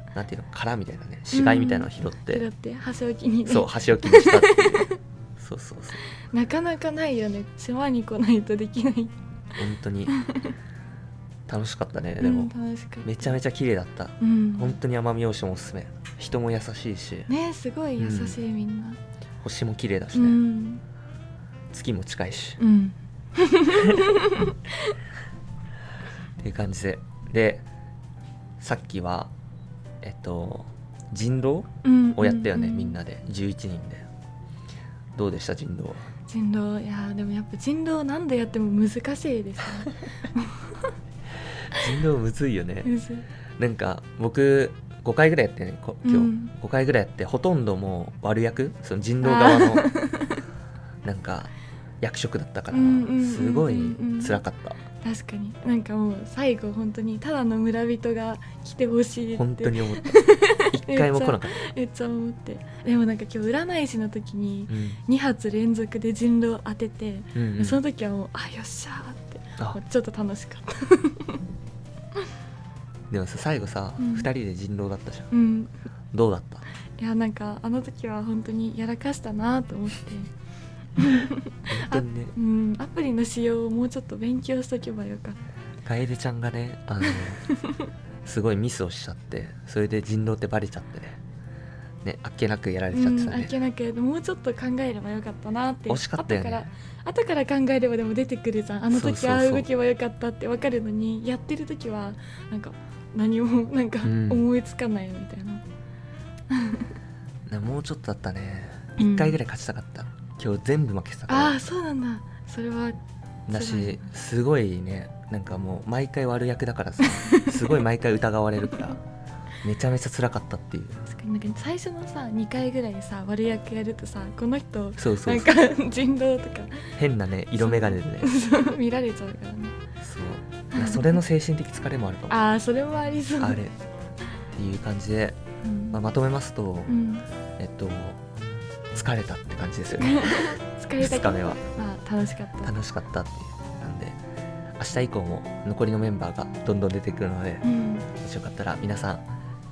なんていうの殻みたいなね死骸みたいなのを拾って、拾って箸置きにねそう箸置きにしたっていうそうそうそうなかなかないよね島に来ないとできない本当 に楽しかったねでも、うん、楽しかっためちゃめちゃ綺麗だったうん本当に奄美大島おすすめ人も優しいしねすごい優しい、みんな星も綺麗だしうね、ん、月も近いしうん、っていう感じででさっきはえっと人狼うんをやったよね、うみんなで11人でどうでした人狼は人狼いやーでもやっぱ人狼何度やっても難しいですね 人狼むずいよねむずいなんか僕5回ぐらいやってねこ今日、うん5回ぐらいやってほとんどもう悪役その人狼側のなんか役職だったからうんうんうんうんうんすごい辛かった、確かになんかもう最後本当にただの村人が来てほしいって本当に思 った一回も来なかった、めっちゃ思ってでもなんか今日占い師の時にうん2発連続で人狼当てて、うんうんその時はもうあよっしゃーってあもうちょっと楽しかったでもさ最後さ、う二ん2人で人狼だったじゃんうんどうだったいやなんかあの時は本当にやらかしたなと思って、本当にねうん、アプリの使用をもうちょっと勉強しとけばよかった楓ちゃんがね あのすごいミスをしちゃってそれで人狼ってバレちゃってねねあっけなくやられちゃってたうん、あねっ、けなくもうちょっと考えればよかったなって惜しかったよ後からね後から考えればでも出てくるじゃんあのそうそう時そうああ動けばよかったって分かるのにやってる時はなんか何もなんかうん思いつかないみたいな、ねもうちょっとだったねうん1回ぐらい勝ちたかった、今日全部負けてたからああそうなんだそれだはそうだしねすごいねなんかもう毎回悪役だ からさすごい毎回疑われるからめちゃめちゃ辛かったっていう確かになんか最初のさ2回ぐらいさ悪役やるとさこの人そうそなうんそうか 人狼とか変なね色眼鏡でねそう見られちゃうからねそういやそれの精神的疲れもあるかもああそれもありそうあれっていう感じで、うんまあ、まとめますと、うん、えっと疲れたって感じですよね 疲れた2けど日目はまあ楽しかった楽しかったっていうなんで明日以降も残りのメンバーがどんどん出てくるのでうん、よもしよかったら皆さん